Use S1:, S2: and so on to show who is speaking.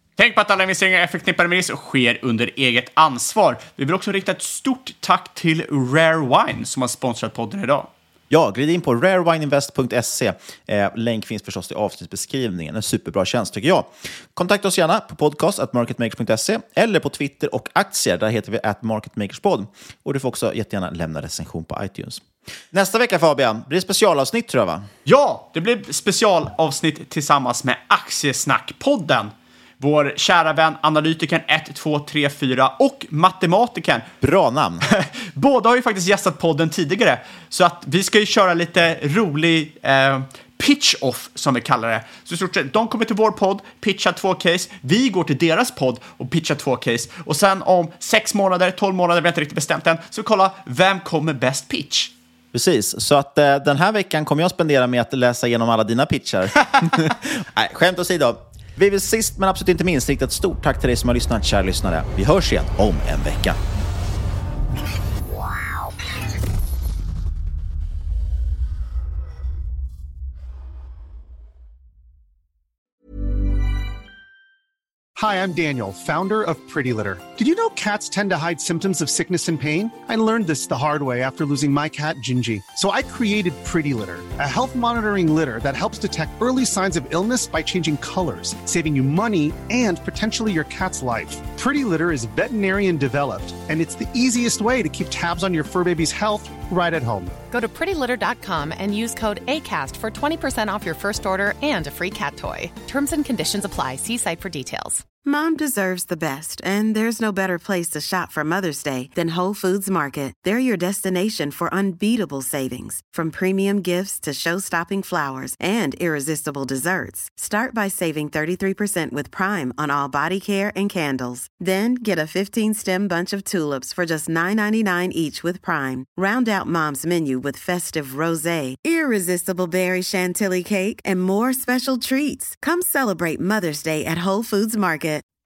S1: Tänk på att alla investeringar är förknippade med risk och sker under eget ansvar. Vi vill också rikta ett stort tack till Rare Wine som har sponsrat podden idag.
S2: Ja, glid in på rarewineinvest.se. Eh, länk finns förstås i avsnittsbeskrivningen. En superbra tjänst tycker jag. Kontakta oss gärna på podcast.marketmakers.se eller på Twitter och aktier. Där heter vi at marketmakerspod. Och du får också jättegärna lämna recension på iTunes. Nästa vecka Fabian, blir det specialavsnitt tror jag va?
S1: Ja, det blir specialavsnitt tillsammans med Aktiesnackpodden. Vår kära vän analytikern 1, 2, 3, 4 och matematikern.
S2: Bra namn.
S1: Båda har ju faktiskt gästat podden tidigare, så att vi ska ju köra lite rolig eh, pitch-off som vi kallar det. Så i stort sett, de kommer till vår podd, pitchar två case, vi går till deras podd och pitchar två case och sen om sex månader, tolv månader, vi har inte riktigt bestämt än, så kolla vem kommer bäst pitch.
S2: Precis, så att eh, den här veckan kommer jag spendera med att läsa igenom alla dina pitchar. Nej, skämt åsido. Vi vill sist men absolut inte minst rikta ett stort tack till dig som har lyssnat, kära lyssnare. Vi hörs igen om en vecka.
S3: Hi, I'm Daniel, founder of Pretty Litter. Did you know cats tend to hide symptoms of sickness and pain? I learned this the hard way after losing my cat, Gingy. So I created Pretty Litter, a health monitoring litter that helps detect early signs of illness by changing colors, saving you money and potentially your cat's life. Pretty Litter is veterinarian developed, and it's the easiest way to keep tabs on your fur baby's health right at home.
S4: Go to prettylitter.com and use code ACAST for 20% off your first order and a free cat toy. Terms and conditions apply. See site for details.
S5: Mom deserves the best, and there's no better place to shop for Mother's Day than Whole Foods Market. They're your destination for unbeatable savings, from premium gifts to show-stopping flowers and irresistible desserts. Start by saving 33% with Prime on all body care and candles. Then get a 15-stem bunch of tulips for just $9.99 each with Prime. Round out Mom's menu with festive rosé, irresistible berry chantilly cake, and more special treats. Come celebrate Mother's Day at Whole Foods Market.